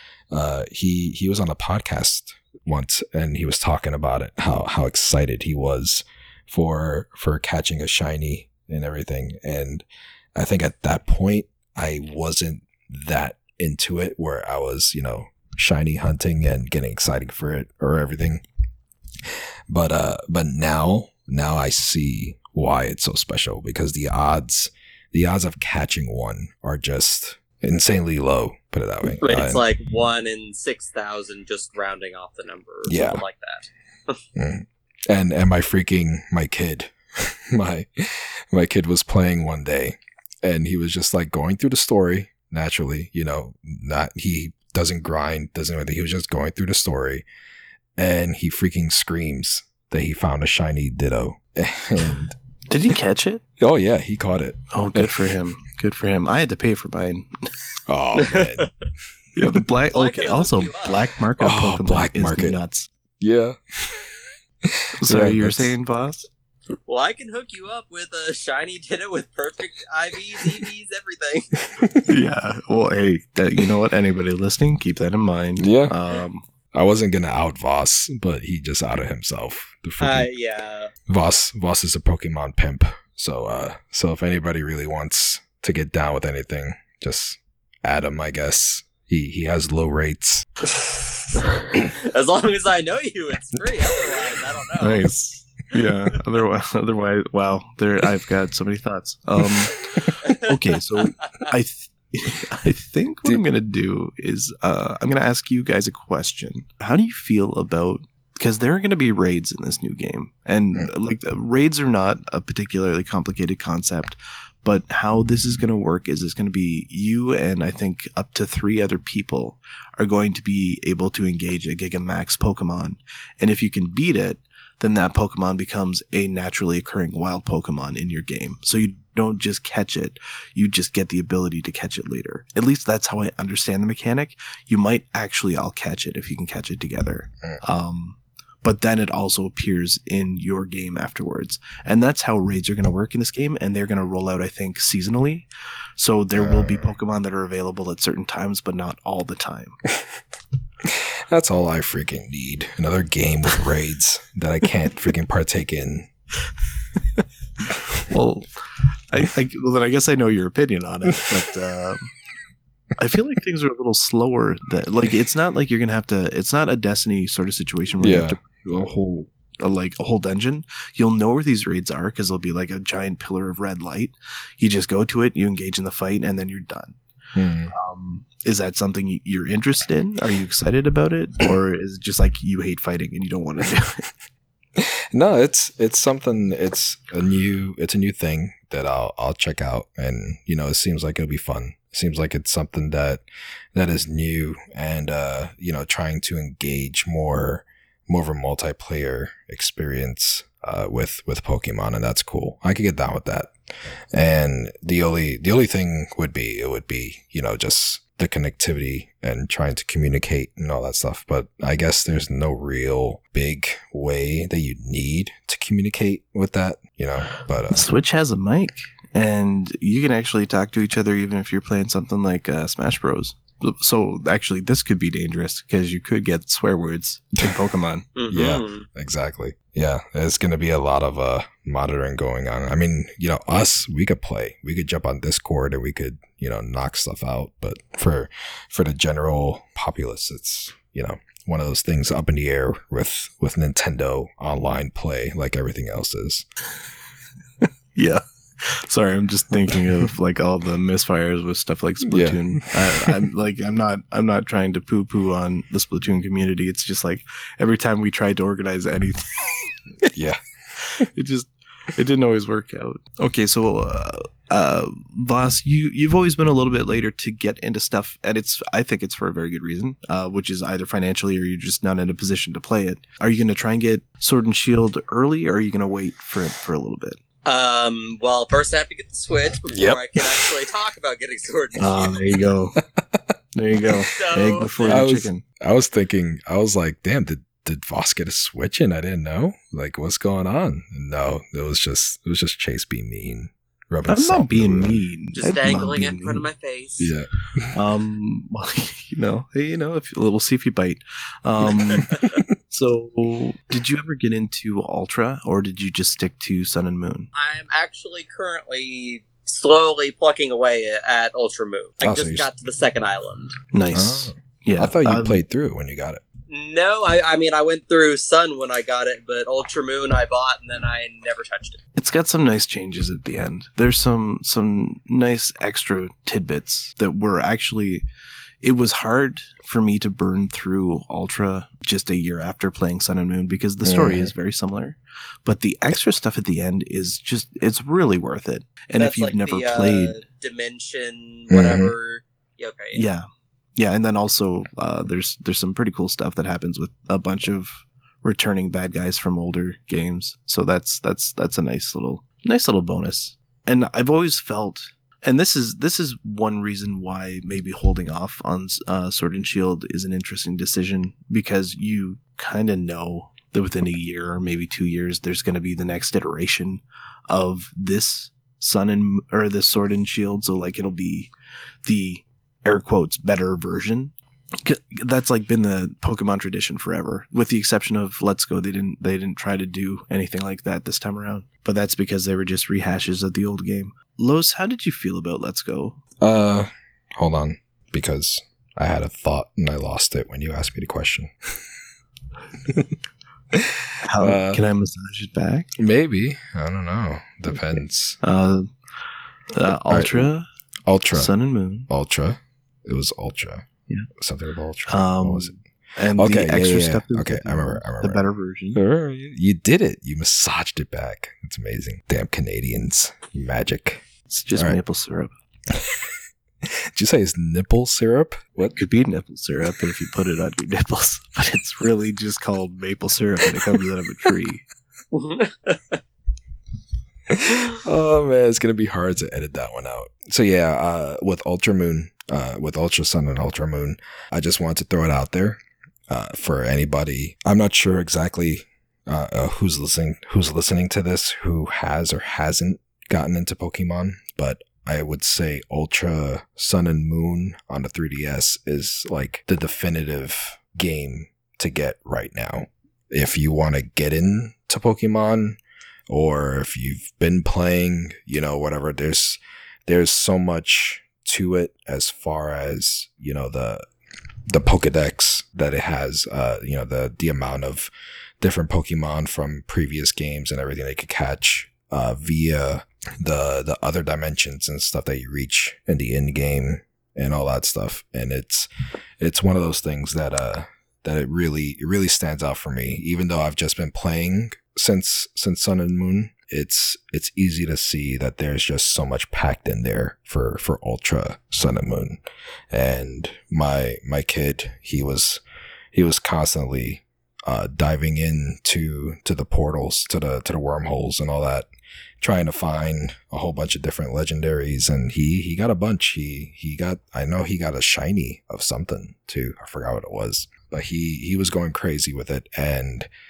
uh, he he was on a podcast once, and he was talking about it how how excited he was for for catching a shiny and everything. And I think at that point I wasn't that into it where I was you know shiny hunting and getting excited for it or everything. But uh, but now now I see why it's so special because the odds the odds of catching one are just insanely low. Put it that way. It's Uh, like one in six thousand, just rounding off the number, or Yeah. like that. Mm. and and my freaking my kid my my kid was playing one day and he was just like going through the story naturally you know not he doesn't grind doesn't anything he was just going through the story and he freaking screams that he found a shiny ditto and Did he catch it? oh yeah he caught it Oh, good for him. Good for him. I had to pay for mine. oh man Yeah, the black. Black Okay, also hooked you up. black market Oh, Pokemon black is market. nuts. yeah so Yeah, you're saying, boss? Well, I can hook you up with a shiny Ditto with perfect IVs, EVs, everything. yeah. Well, hey, that, you know what? Anybody listening, keep that in mind. yeah Um, i wasn't gonna out voss but he just outed himself the freaking Uh, yeah. Voss Voss is a Pokemon pimp. So uh so if anybody really wants to get down with anything, just add him, I guess. He he has low rates. as long as I know you, it's free. Otherwise, I don't know. nice. Yeah. Otherwise, otherwise, wow. There, I've got so many thoughts. Um, okay, so I, th- I think what I'm gonna do is uh, I'm gonna ask you guys a question. How do you feel about? Because there are going to be raids in this new game, and Mm. like the raids are not a particularly complicated concept. But how this is going to work is it's going to be you and I think up to three other people are going to be able to engage a Gigamax Pokemon, and if you can beat it, then that Pokemon becomes a naturally occurring wild Pokemon in your game. So you don't just catch it, you just get the ability to catch it later. At least that's how I understand the mechanic. You might actually all catch it if you can catch it together. Um, but then it also appears in your game afterwards. And that's how raids are going to work in this game. And they're going to roll out, I think, seasonally. So there will be Uh. Pokemon that are available at certain times, but not all the time. That's all I freaking need. Another game with raids that I can't freaking partake in. well, I, I well then I guess I know your opinion on it, but um, I feel like things are a little slower. That like it's not like you're gonna have to. It's not a Destiny sort of situation where you have Yeah. to do a whole. A, like a whole dungeon, you'll know where these raids are because there'll be like a giant pillar of red light. You just go to it, you engage in the fight, and then you're done. Hmm. Um, is that something you're interested in? Are you excited about it, or is it just like you hate fighting and you don't want to do it? No, it's it's something. It's a new it's a new thing that I'll I'll check out, and you know, it seems like it'll be fun. Seems like it's something that that is new, and uh, you know, trying to engage more more of a multiplayer experience uh, with with Pokemon, and that's cool. I could get down with that. And the only the only thing would be it would be you know just the connectivity and trying to communicate and all that stuff. But I guess there's no real big way that you need to communicate with that, you know. But uh, Switch has a mic, and you can actually talk to each other even if you're playing something like uh, Smash Bros. So actually, this could be dangerous because you could get swear words in Pokemon. Yeah. Mhm. exactly, yeah, there's going to be a lot of uh, monitoring going on. I mean, you know, us we could play, we could jump on Discord and we could you know knock stuff out. But for for the general populace, it's you know one of those things up in the air with with Nintendo online play like everything else is. yeah. Sorry, I'm just thinking of like all the misfires with stuff like Splatoon. I, I'm like, I'm not, I'm not trying to poo-poo on the Splatoon community. It's just like every time we tried to organize anything, Yeah. it just, it didn't always work out. Okay, so uh, uh, Voss, you you've always been a little bit later to get into stuff, and it's I think it's for a very good reason, uh, which is either financially or you're just not in a position to play it. Are you going to try and get Sword and Shield early, or are you going to wait for it for a little bit? Um, well, first I have to get the Switch before Yep. I can actually talk about getting Sword and Ah, Shield. there you go. There you go. So- Egg before I the was- chicken. I was thinking, I was like, damn, did did Voss get a switch and I didn't know? Like, what's going on? No, it was just it was just Chase being mean, rubbing I'm not being in the wound. mean. Just I'm dangling it in front of my face. Yeah, Um, well, you know, you know, if we'll see if you bite. Um, so did you ever get into Ultra, or did you just stick to Sun and Moon? I'm actually currently slowly plucking away at Ultra Moon. I Oh, just you're- got to the second island. Nice. Oh. Yeah, I thought you um, played through it when you got it. No, I, I mean I went through Sun when I got it, but Ultra Moon I bought and then I never touched it. It's got some nice changes at the end. There's some some nice extra tidbits that were actually. It was hard for me to burn through Ultra just a year after playing Sun and Moon because the story is very similar, but the extra stuff at the end is just it's really worth it. And That's if you've like never the, uh, played, Dimension, Mhm. whatever. Yeah, okay. yeah, yeah, and then also uh, there's there's some pretty cool stuff that happens with a bunch of returning bad guys from older games. So that's that's that's a nice little nice little bonus. And I've always felt, and this is this is one reason why maybe holding off on uh, Sword and Shield is an interesting decision because you kind of know that within a year or maybe two years there's going to be the next iteration of this Sun and or this Sword and Shield. So like it'll be the air quotes better version. That's like been the Pokemon tradition forever, with the exception of Let's Go. They didn't they didn't try to do anything like that this time around. But that's because they were just rehashes of the old game. Los, how did you feel about Let's Go? Uh, hold on, because I had a thought and I lost it when you asked me the question. How Uh, can I massage it back? Maybe I don't know. Depends. Uh, uh, All right. Ultra, Ultra, Sun and Moon, Ultra. It was Ultra. Yeah. something with Ultra. um, what was it? and Okay, the extra yeah, yeah. stuff. that- Okay, I remember, I remember. The better version. You you did it. You massaged it back. It's amazing. Damn Canadians. Magic. It's just All right. maple syrup. Did you say it's nipple syrup? What? It could be nipple syrup if you put it on your nipples, but it's really just called maple syrup and it comes out of a tree. oh man, it's gonna be hard to edit that one out. So yeah, uh, with Ultra Moon, uh, with Ultra Sun and Ultra Moon, I just wanted to throw it out there uh, for anybody. I'm not sure exactly uh, uh, who's listening, who's listening to this, who has or hasn't gotten into Pokemon, but I would say Ultra Sun and Moon on the 3DS is like the definitive game to get right now. If you want to get into Pokemon, or if you've been playing, you know, whatever, there's there's so much to it as far as, you know, the the Pokedex that it has, uh, you know, the the amount of different Pokemon from previous games and everything they could catch uh, via the the other dimensions and stuff that you reach in the end game and all that stuff. And it's it's one of those things that uh that it really it really stands out for me. Even though I've just been playing since since Sun and Moon, it's it's easy to see that there's just so much packed in there for for Ultra Sun and Moon. And my my kid, he was he was constantly uh, diving into to the portals, to the to the wormholes and all that, trying to find a whole bunch of different legendaries. And he he got a bunch. He he got I know he got a shiny of something too. I forgot what it was, but he he was going crazy with it. And